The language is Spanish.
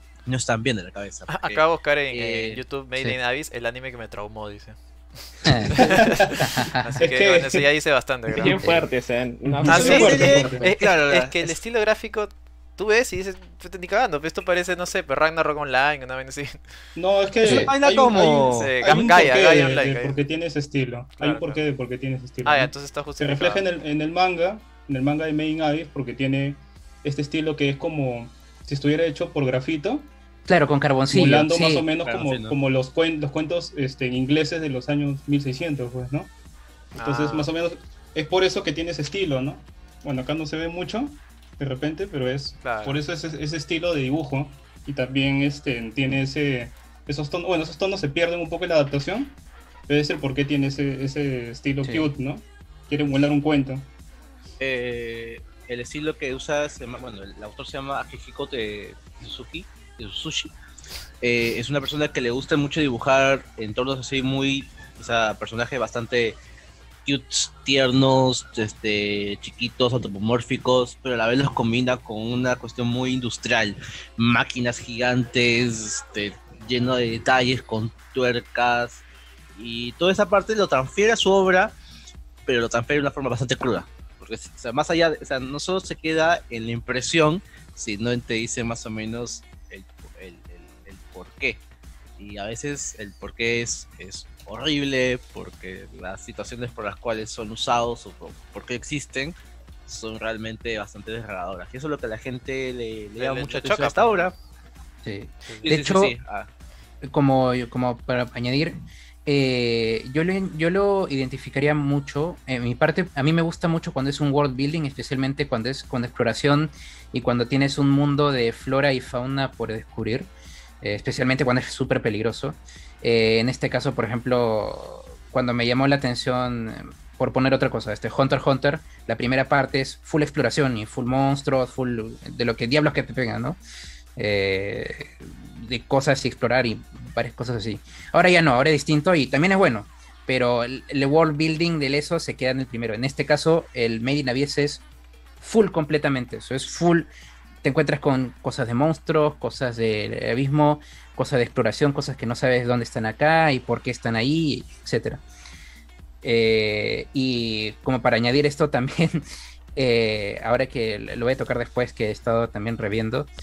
no están bien de la cabeza. porque, Acabo de buscar en, eh, en YouTube Made sí. in Abyss el anime que me traumó, dice. Así Es que, que- bueno, eso ya dice bastante. Bien fuerte, o sea, no, Ah, la sí, fuerte, fuerte. Es, Claro, es que el es- estilo gráfico tú ves y dices, "Puta, ni cagando, pero esto parece, no sé, pero Ragnarok Online, una vaina así. No, es que Sí. hay, Vaina como- hay un- Sí, hay un Gaia, porqué Gaia de- Online, de Gaia. por qué tiene ese estilo. hay Claro, un porqué claro. de por qué tiene ese estilo. Ah, ya, ¿no? entonces está Se justificado. refleja en el, en el manga, en el manga de Main Abyss, porque tiene este estilo que es como si estuviera hecho por grafito, Claro, con carboncillo. simulando sí. más o menos como, como los, cuen- los cuentos este, en ingleses de los años 1600, pues, ¿no? Entonces, Ah. más o menos, es por eso que tiene ese estilo, ¿no? Bueno, acá no se ve mucho, de repente, pero es Claro. por eso ese, ese estilo de dibujo y también este, tiene ese, esos tonos, bueno, esos tonos se pierden un poco en la adaptación, pero es el por qué tiene ese, ese estilo Sí. cute, ¿no? Quiere volar un cuento. eh, el estilo que usa, se llama- bueno, el autor se llama Akihiko Suzuki, de Sushi. Eh, es una persona que le gusta mucho dibujar entornos así muy, o sea, personajes bastante cute, tiernos, este, chiquitos, antropomórficos, pero a la vez los combina con una cuestión muy industrial, máquinas gigantes, este, lleno de detalles, con tuercas, y toda esa parte lo transfiere a su obra, pero lo transfiere de una forma bastante cruda. Porque, sea, más allá, de- o sea, no solo se queda en la impresión, sino te dice más o menos el, el, el- el por qué. Y a veces el por qué es horrible, porque las situaciones por las cuales son usados o por, por qué existen son realmente bastante desgarradoras. Y eso es lo que a la gente le, le Le- le- mucha le atención choca, a esta pues. obra. Sí. Sí, De sí, sí, hecho, sí. Ah, como, como para añadir, eh, yo, lo, yo lo identificaría mucho. En mi parte, a mí me gusta mucho cuando es un world building, especialmente cuando es con exploración y cuando tienes un mundo de flora y fauna por descubrir, eh, especialmente cuando es súper peligroso. Eh, en este caso, por ejemplo, cuando me llamó la atención, eh, por poner otra cosa, este Hunter x Hunter, la primera parte es full exploración y full monstruos, full de lo que diablos que te pegan, ¿no? Eh, de cosas y explorar y varias cosas así. Ahora ya no, ahora es distinto y también es bueno, pero el, world building del eso se queda en el primero. En este caso, el Made in Abyss es full completamente, eso es full. Te encuentras con cosas de monstruos, cosas del abismo, cosas de exploración, cosas que no sabes dónde están acá y por qué están ahí, etcétera. Eh, y como para añadir esto también, eh, ahora que lo voy a tocar después, que he estado también reviendo,